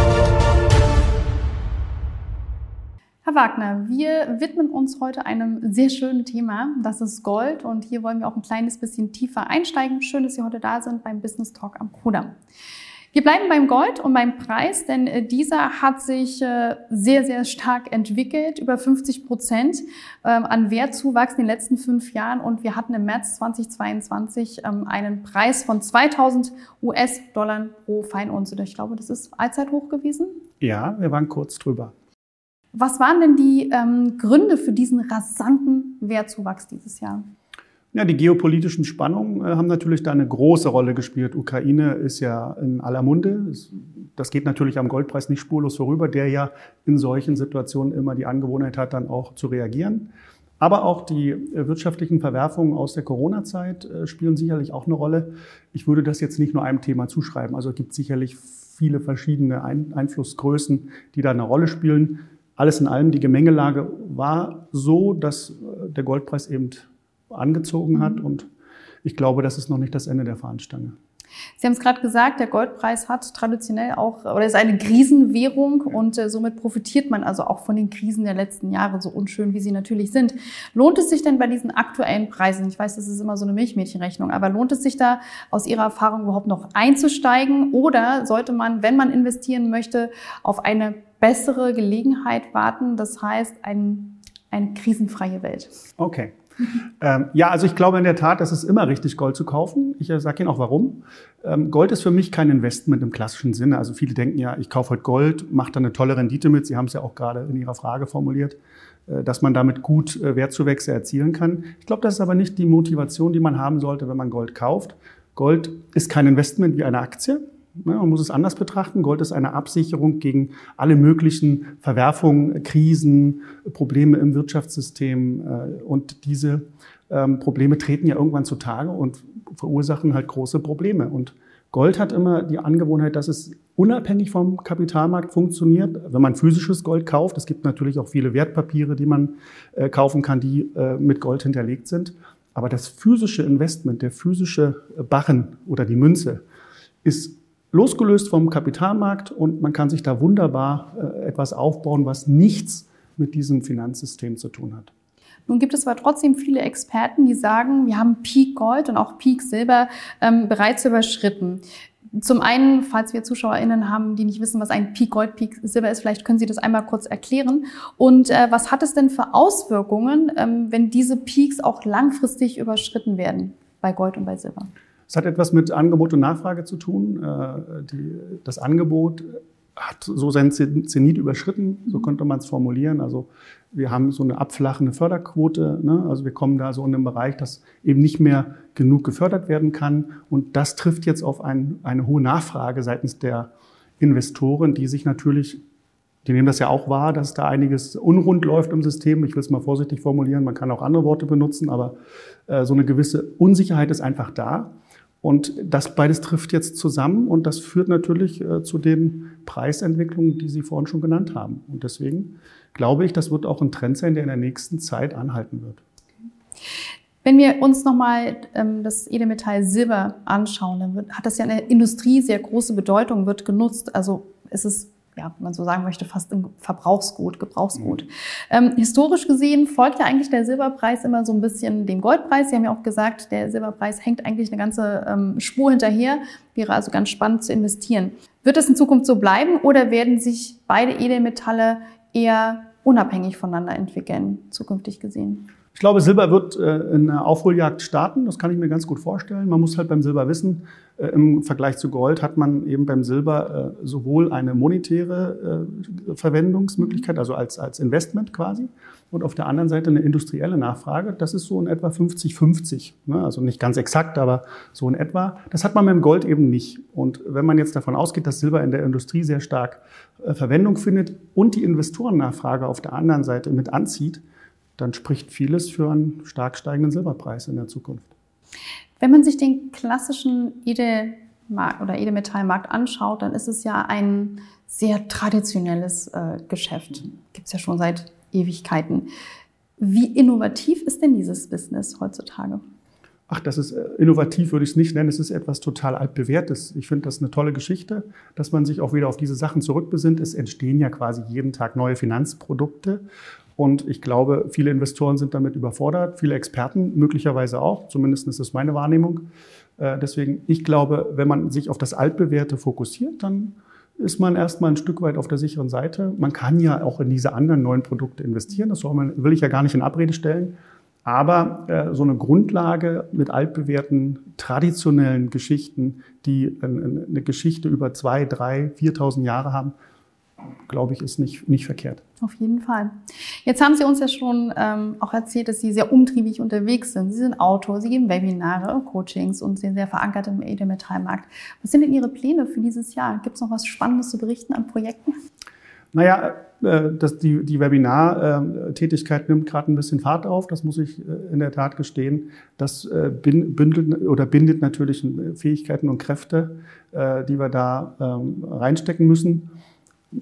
Herr Wagner, wir widmen uns heute einem sehr schönen Thema, das ist Gold und hier wollen wir auch ein kleines bisschen tiefer einsteigen. Schön, dass Sie heute da sind beim Business Talk am Kudamm. Wir bleiben beim Gold und beim Preis, denn äh, dieser hat sich äh, sehr, sehr stark entwickelt, über 50 Prozent ähm, an Wertzuwachs in den letzten fünf Jahren. Und wir hatten im März 2022 ähm, einen Preis von 2000 US-Dollar pro Feinunze. Ich glaube, das ist Allzeithoch gewesen. Ja, wir waren kurz drüber. Was waren denn die ähm, Gründe für diesen rasanten Wertzuwachs dieses Jahr? Ja, die geopolitischen Spannungen äh, haben natürlich da eine große Rolle gespielt. Ukraine ist ja in aller Munde. Das geht natürlich am Goldpreis nicht spurlos vorüber, der ja in solchen Situationen immer die Angewohnheit hat, dann auch zu reagieren. Aber auch die äh, wirtschaftlichen Verwerfungen aus der Corona-Zeit äh, spielen sicherlich auch eine Rolle. Ich würde das jetzt nicht nur einem Thema zuschreiben. Also es gibt sicherlich viele verschiedene Einflussgrößen, die da eine Rolle spielen. Alles in allem, die Gemengelage war so, dass der Goldpreis eben angezogen hat. Mhm. Und ich glaube, das ist noch nicht das Ende der Fahnenstange. Sie haben es gerade gesagt, der Goldpreis hat traditionell auch oder ist eine Krisenwährung und äh, somit profitiert man also auch von den Krisen der letzten Jahre, so unschön wie sie natürlich sind. Lohnt es sich denn bei diesen aktuellen Preisen, ich weiß, das ist immer so eine Milchmädchenrechnung, aber lohnt es sich da aus Ihrer Erfahrung überhaupt noch einzusteigen oder sollte man, wenn man investieren möchte, auf eine bessere Gelegenheit warten, das heißt ein, eine krisenfreie Welt? Okay. Ähm, ja, also ich glaube in der Tat, es ist immer richtig, Gold zu kaufen. Ich äh, sage Ihnen auch warum. Ähm, Gold ist für mich kein Investment im klassischen Sinne. Also viele denken ja, ich kaufe heute Gold, mache da eine tolle Rendite mit. Sie haben es ja auch gerade in Ihrer Frage formuliert, äh, dass man damit gut äh, Wertzuwächse erzielen kann. Ich glaube, das ist aber nicht die Motivation, die man haben sollte, wenn man Gold kauft. Gold ist kein Investment wie eine Aktie. Man muss es anders betrachten. Gold ist eine Absicherung gegen alle möglichen Verwerfungen, Krisen, Probleme im Wirtschaftssystem. Äh, und diese ähm, Probleme treten ja irgendwann zutage und verursachen halt große Probleme. Und Gold hat immer die Angewohnheit, dass es unabhängig vom Kapitalmarkt funktioniert. Wenn man physisches Gold kauft, es gibt natürlich auch viele Wertpapiere, die man äh, kaufen kann, die äh, mit Gold hinterlegt sind. Aber das physische Investment, der physische Barren oder die Münze, ist losgelöst vom Kapitalmarkt und man kann sich da wunderbar äh, etwas aufbauen, was nichts mit diesem Finanzsystem zu tun hat. Nun gibt es aber trotzdem viele Experten, die sagen, wir haben Peak Gold und auch Peak Silber ähm, bereits überschritten. Zum einen, falls wir ZuschauerInnen haben, die nicht wissen, was ein Peak Gold, Peak Silber ist, vielleicht können Sie das einmal kurz erklären. Und äh, was hat es denn für Auswirkungen, ähm, wenn diese Peaks auch langfristig überschritten werden bei Gold und bei Silber? Es hat etwas mit Angebot und Nachfrage zu tun. Äh, die, das Angebot hat so sein Zenit überschritten, so könnte man es formulieren. Also wir haben so eine abflachende Förderquote. Ne? Also wir kommen da so in den Bereich, dass eben nicht mehr genug gefördert werden kann. Und das trifft jetzt auf ein, eine hohe Nachfrage seitens der Investoren, die sich natürlich, die nehmen das ja auch wahr, dass da einiges unrund läuft im System. Ich will es mal vorsichtig formulieren, man kann auch andere Worte benutzen, aber äh, so eine gewisse Unsicherheit ist einfach da. Und das beides trifft jetzt zusammen und das führt natürlich äh, zu den Preisentwicklungen, die Sie vorhin schon genannt haben. Und deswegen glaube ich, das wird auch ein Trend sein, der in der nächsten Zeit anhalten wird. Wenn wir uns nochmal ähm, das Edelmetall Silber anschauen, dann hat das ja in der Industrie sehr große Bedeutung, wird genutzt. Also ist es ja, wenn man so sagen möchte, fast ein Verbrauchsgut, Gebrauchsgut. Mhm. Ähm, historisch gesehen folgt ja eigentlich der Silberpreis immer so ein bisschen dem Goldpreis. Sie haben ja auch gesagt, der Silberpreis hängt eigentlich eine ganze ähm, Spur hinterher. Wäre also ganz spannend zu investieren. Wird es in Zukunft so bleiben oder werden sich beide Edelmetalle eher unabhängig voneinander entwickeln, zukünftig gesehen? Ich glaube, Silber wird äh, eine Aufholjagd starten. Das kann ich mir ganz gut vorstellen. Man muss halt beim Silber wissen, äh, im Vergleich zu Gold hat man eben beim Silber äh, sowohl eine monetäre äh, Verwendungsmöglichkeit, also als, als Investment quasi, und auf der anderen Seite eine industrielle Nachfrage. Das ist so in etwa 50-50. Ne? Also nicht ganz exakt, aber so in etwa. Das hat man dem Gold eben nicht. Und wenn man jetzt davon ausgeht, dass Silber in der Industrie sehr stark äh, Verwendung findet und die Investorennachfrage auf der anderen Seite mit anzieht, dann spricht vieles für einen stark steigenden Silberpreis in der Zukunft. Wenn man sich den klassischen Edelmetall oder Edelmetallmarkt anschaut, dann ist es ja ein sehr traditionelles äh, Geschäft. Gibt es ja schon seit Ewigkeiten. Wie innovativ ist denn dieses Business heutzutage? Ach, das ist äh, innovativ, würde ich es nicht nennen. Es ist etwas total altbewährtes. Ich finde das eine tolle Geschichte, dass man sich auch wieder auf diese Sachen zurückbesinnt. Es entstehen ja quasi jeden Tag neue Finanzprodukte. Und ich glaube, viele Investoren sind damit überfordert, viele Experten möglicherweise auch. Zumindest ist es meine Wahrnehmung. Äh, deswegen, ich glaube, wenn man sich auf das Altbewährte fokussiert, dann ist man erstmal ein Stück weit auf der sicheren Seite. Man kann ja auch in diese anderen neuen Produkte investieren. Das will ich ja gar nicht in Abrede stellen. Aber äh, so eine Grundlage mit altbewährten, traditionellen Geschichten, die äh, eine Geschichte über zwei, drei, 4.000 Jahre haben, glaube ich, ist nicht, nicht verkehrt. Auf jeden Fall. Jetzt haben Sie uns ja schon ähm, auch erzählt, dass Sie sehr umtriebig unterwegs sind. Sie sind Autor, Sie geben Webinare, Coachings und sind sehr verankert im Edelmetallmarkt. Was sind denn Ihre Pläne für dieses Jahr? Gibt es noch was Spannendes zu berichten an Projekten? Naja, äh, das, die, die Webinar-Tätigkeit nimmt gerade ein bisschen Fahrt auf, das muss ich äh, in der Tat gestehen. Das äh, bündelt oder bindet natürlich Fähigkeiten und Kräfte, die wir da ähm, reinstecken müssen